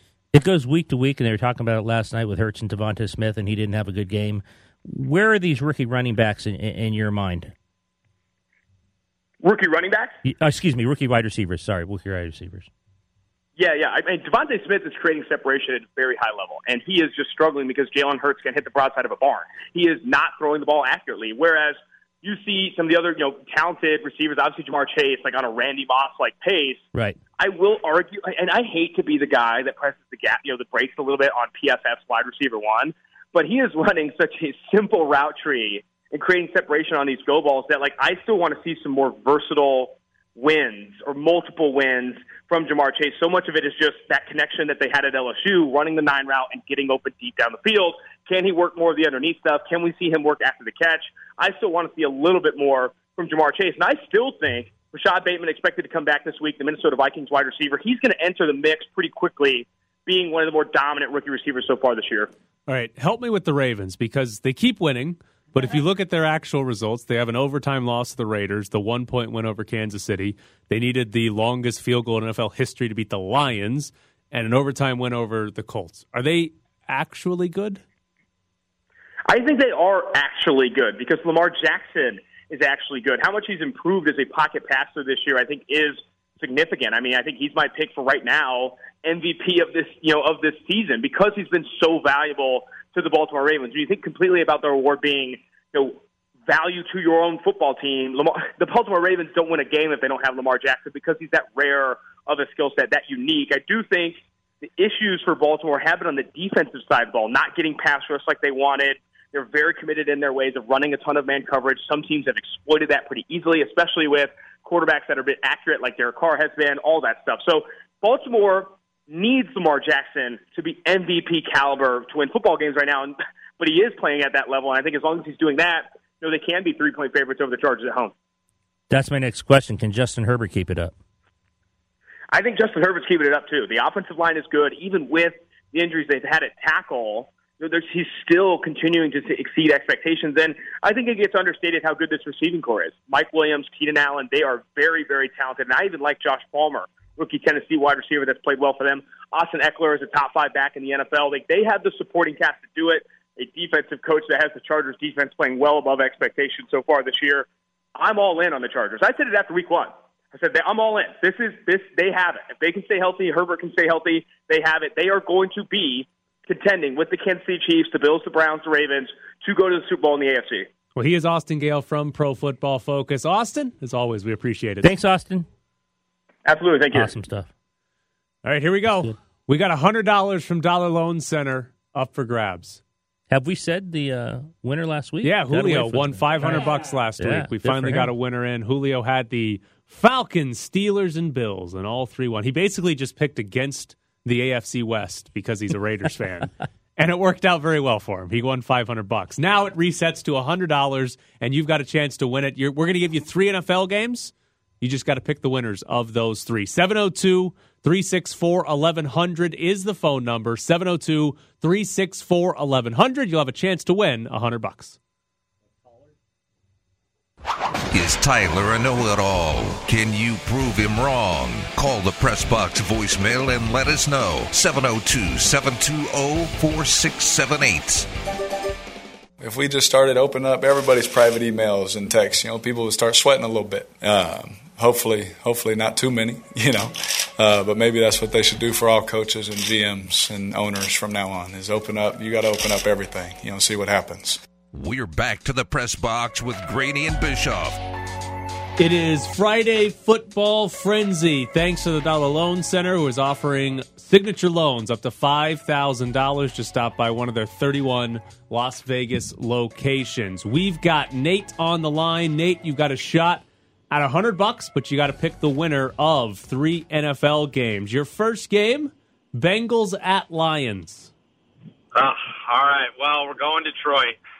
It goes week to week, and they were talking about it last night with Hurts and DeVonta Smith, and he didn't have a good game. Where are these rookie running backs in, in your mind? Rookie running backs? Uh, excuse me, rookie wide receivers. Sorry, rookie wide receivers. Yeah, yeah. I mean, DeVonta Smith is creating separation at a very high level, and he is just struggling because Jalen Hurts can hit the broadside of a barn. He is not throwing the ball accurately. Whereas you see some of the other, you know, talented receivers, obviously Ja'Marr Chase, like on a Randy Moss like pace. Right. I will argue, and I hate to be the guy that presses the gap, you know, the brakes a little bit on PFF's wide receiver one, but he is running such a simple route tree and creating separation on these go balls that like I still want to see some more versatile wins or multiple wins from Ja'Marr Chase. So much of it is just that connection that they had at LSU, running the nine route and getting open deep down the field. Can he work more of the underneath stuff? Can we see him work after the catch? I still want to see a little bit more from Ja'Marr Chase. And I still think Rashod Bateman expected to come back this week, the Minnesota Vikings wide receiver. He's going to enter the mix pretty quickly, being one of the more dominant rookie receivers so far this year. All right, help me with the Ravens because they keep winning. But if you look at their actual results, they have an overtime loss to the Raiders, the one point win over Kansas City. They needed the longest field goal in NFL history to beat the Lions, and an overtime win over the Colts. Are they actually good? I think they are actually good because Lamar Jackson is actually good. How much he's improved as a pocket passer this year, I think, is significant. I mean, I think he's my pick for right now MVP of this, you know, of this season because he's been so valuable to the Baltimore Ravens. Do you think completely about the reward being, you know, value to your own football team? Lamar, the Baltimore Ravens don't win a game if they don't have Lamar Jackson because he's that rare of a skill set, that unique. I do think the issues for Baltimore have been on the defensive side of the ball, not getting pass rush like they wanted. They're very committed in their ways of running a ton of man coverage. Some teams have exploited that pretty easily, especially with quarterbacks that are a bit accurate, like Derek Carr has been, all that stuff. So Baltimore needs Lamar Jackson to be MVP caliber to win football games right now, and, but he is playing at that level. And I think as long as he's doing that, you know, they can be three point favorites over the Chargers at home. That's my next question. Can Justin Herbert keep it up? I think Justin Herbert's keeping it up too. The offensive line is good, even with the injuries they've had at tackle. He's still continuing to exceed expectations, and I think it gets understated how good this receiving corps is. Mike Williams, Keenan Allen, they are very, very talented, and I even like Josh Palmer, rookie Tennessee wide receiver that's played well for them. Austin Ekeler is a top five back in the NFL. Like they have the supporting cast to do it. A defensive coach that has the Chargers defense playing well above expectations so far this year. I'm all in on the Chargers. I said it after week one. I said I'm all in. This is this. They have it. If they can stay healthy, Herbert can stay healthy. They have it. They are going to be contending with the Kansas City Chiefs, the Bills, the Browns, the Ravens to go to the Super Bowl in the AFC. Well, he is Austin Gayle from Pro Football Focus. Austin, as always, we appreciate it. Thanks, Austin. Absolutely. Thank you. Awesome stuff. All right, here we go. We got $100 from Dollar Loan Center up for grabs. Have we said the uh, winner last week? Yeah, Julio won 500 bucks last Yeah, week. We good finally got a winner in. Julio had the Falcons, Steelers, and Bills, and all three won. He basically just picked against the AFC West because he's a Raiders fan. And it worked out very well for him. He won 500 bucks. Now it resets to $100 and you've got a chance to win it. You're, we're going to give you 3 NFL games You just got to pick the winners of those three. 702 364 1100 is the phone number. 702 364 1100. You'll have a chance to win 100 bucks. Is Tyler a know it all? Can you prove him wrong? Call the press box voicemail and let us know. 702 720 4678. If we just started opening up everybody's private emails and texts, you know, people would start sweating a little bit. Um, hopefully, hopefully not too many, you know, uh, but maybe that's what they should do for all coaches and GMs and owners from now on is open up. You got to open up everything, you know, see what happens. We're back to the press box with Graney and Bischoff. It is Friday Football Frenzy. Thanks to the Dollar Loan Center, who is offering signature loans up to $5,000. Just stop by one of their 31 Las Vegas locations. We've got Nate on the line. Nate, you've got a shot at 100 bucks, but you got to pick the winner of three NFL games. Your first game, Bengals at Lions. Uh, all right. Well, we're going Detroit.